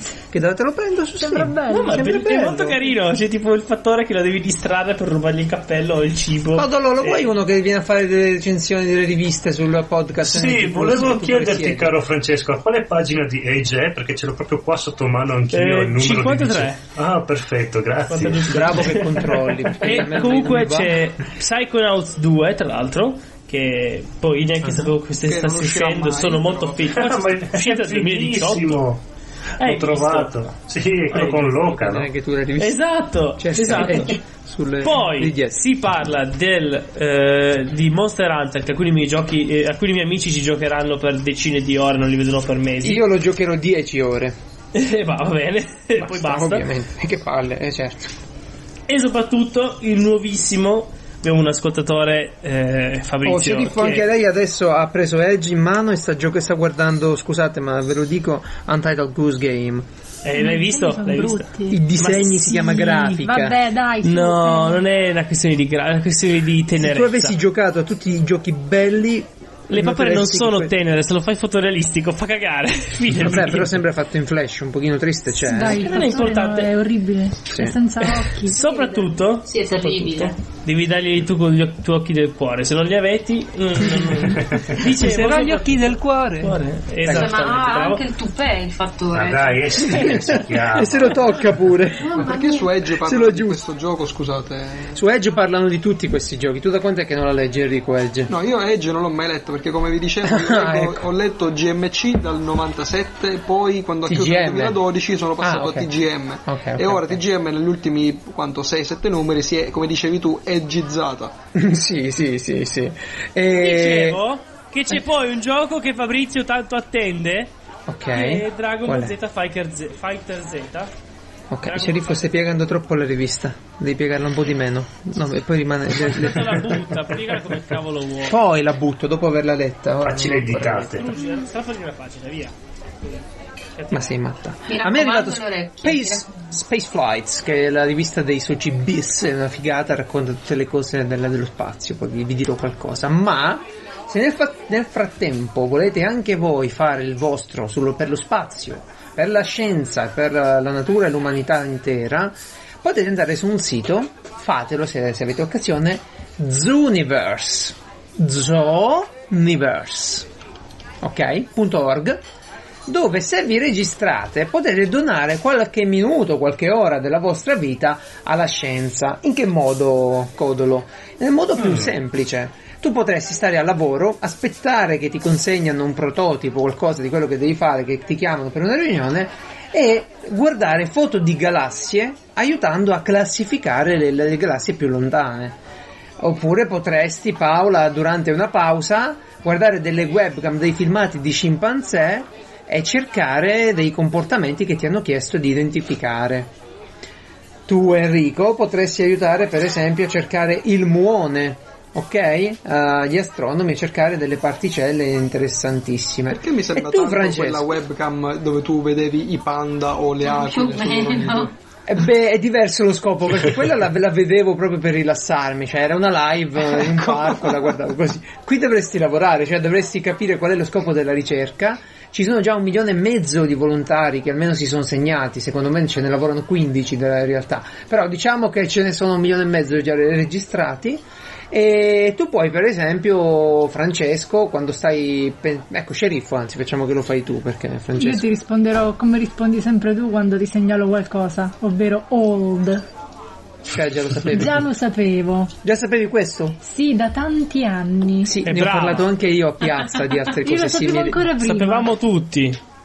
Che da te lo prendo su Sembra Steam. bello. No, ma è, Sempre be- è bello. molto carino. C'è tipo il fattore che lo devi distrarre per rubargli il cappello o il cibo. Vado allora, Eh, vuoi uno che viene a fare delle recensioni delle riviste sul podcast? Sì, Tipo, volevo su tutte le chiederti, siete. caro Francesco, a quale pagina di Age è? Perché ce l'ho proprio qua sotto mano anch'io. Eh, il numero di 53. dice- Ah, perfetto, grazie. Quanto- Bravo che controlli. perché E veramente Eh, non comunque mi va. c'è Psychonauts 2, tra l'altro. Che poi neanche sapevo che Che stesse non uscirà uscendo. mai, Sono molto però. figo. Ah, ma È uscito è nel 2018. fighissimo. Hai L'ho visto? trovato. Sì, è quello Hai con visto? Loca, no? Eh, Neanche tu le riviste. Esatto, C'è esatto. Edge sulle Poi richieste. si parla del, eh, di Monster Hunter che alcuni miei, giochi, eh, alcuni miei amici ci giocheranno per decine di ore, non li vedrò per mesi. Io lo giocherò 10 ore. E va bene, e poi basta. Ovviamente. Che palle, eh, certo. E soprattutto il nuovissimo, abbiamo un ascoltatore eh, Oh, Fabrizio. Sheriffo, che- anche lei adesso ha preso Edge in mano e sta, gioca- sta guardando, scusate ma ve lo dico, Untitled Goose Game. eh, l'hai visto? Sono L'hai visto? brutti. I disegni si sì, chiama grafica. Vabbè, dai. su, No, eh. non è una questione di gra- è una questione di Se tu tenerezza. avessi giocato a tutti i giochi belli... Le papere non noteresti che sono que- tenere, se lo fai fotorealistico fa cagare. Fine. Vabbè, però sembra fatto in flash, un pochino triste, c'è. eh. Dai, il Non è fattore importante. no, È orribile. Sì. È senza occhi. Soprattutto, Sì, è terribile. soprattutto, devi dargli tu con gli oc- tuoi occhi del cuore. Se non li avete, mm, dice Se no, gli occhi del cuore. cuore. Esatto, Cioè, Esattamente, ma ha bravo. anche il toupé il Ma fattore. Ah, dai, è sì, si chiama. E eh, se lo tocca pure. Mamma Ma perché mia. su Edge Se lo parla di giusto. questo gioco, scusate? Su Edge parlano di tutti questi giochi. Tu da quanto è che non la leggi Enrico Edge? No, io Edge non l'ho mai letto perché come vi dicevo io Ah, leggo- ecco. ho letto GMC dal 97 poi quando ha chiuso TGM. il 2012 sono passato Ah, ok. a TGM Ok, ok, e ora ok. TGM negli ultimi quanto 6-7 numeri si è come dicevi tu edgizzata. sì, sì, sì, sì. E... Dicevo che eh. c'è poi un gioco che Fabrizio tanto attende. Ok. che è Ah, Dragon Qual Ball è? Z Fighter Z. Fighter Z. Ok, sceriffo, stai piegando troppo la rivista. Devi piegarla un po' di meno. No, e poi rimane. le- le- Te la butta, piegala come cavolo vuoi. Poi la butto dopo averla letta. Ora Facci non le l'ho ancora letta. ditate. Lucia, strafagli una pagina, via. Ma sei matta. Mi A me è arrivato raccomando le orecchie, mi Space, Space Flights, che è la rivista dei soci bis, è una figata, racconta tutte le cose della- dello spazio, poi vi, vi dirò qualcosa. Ma se nel, fa- nel frattempo volete anche voi fare il vostro sullo- per lo spazio, per la scienza, per eh, la natura e l'umanità intera, potete andare su un sito, fatelo se, se avete occasione, Zooniverse. Zooniverse ok.org dove se vi registrate potete donare qualche minuto, qualche ora della vostra vita alla scienza. In che modo, Codolo? Nel modo più semplice. Tu potresti stare al lavoro, aspettare che ti consegnano un prototipo, qualcosa di quello che devi fare, che ti chiamano per una riunione e guardare foto di galassie aiutando a classificare le- le galassie più lontane. Oppure potresti, Paola, durante una pausa, guardare delle webcam, dei filmati di scimpanzé e cercare dei comportamenti che ti hanno chiesto di identificare. Tu, Enrico, potresti aiutare, per esempio, a cercare il muone, ok? Eh, gli astronomi a cercare delle particelle interessantissime. Perché mi e sembra tu, tanto Francesco? quella webcam dove tu vedevi i panda o le Più api o meno. Eh beh, è diverso lo scopo, perché quella la, la vedevo proprio per rilassarmi, cioè era una live eh, in parco, la guardavo così. Qui dovresti lavorare, cioè dovresti capire qual è lo scopo della ricerca. Ci sono già un milione e mezzo di volontari che almeno si sono segnati, secondo me ce ne lavorano 15 della realtà, però diciamo che ce ne sono un milione e mezzo già registrati. E tu puoi, per esempio, Francesco, quando stai. pe- Ecco, sceriffo, anzi, facciamo che lo fai tu perché Io Francesco. ti risponderò come rispondi sempre tu quando ti segnalo qualcosa, ovvero old. Cioè, già lo sapevi. Già lo sapevo. Già sapevi questo? Sì, da tanti anni. Sì, È ne ho brava. parlato anche io a piazza di altre Io cose lo sapevo simili. ancora prima. Sapevamo tutti.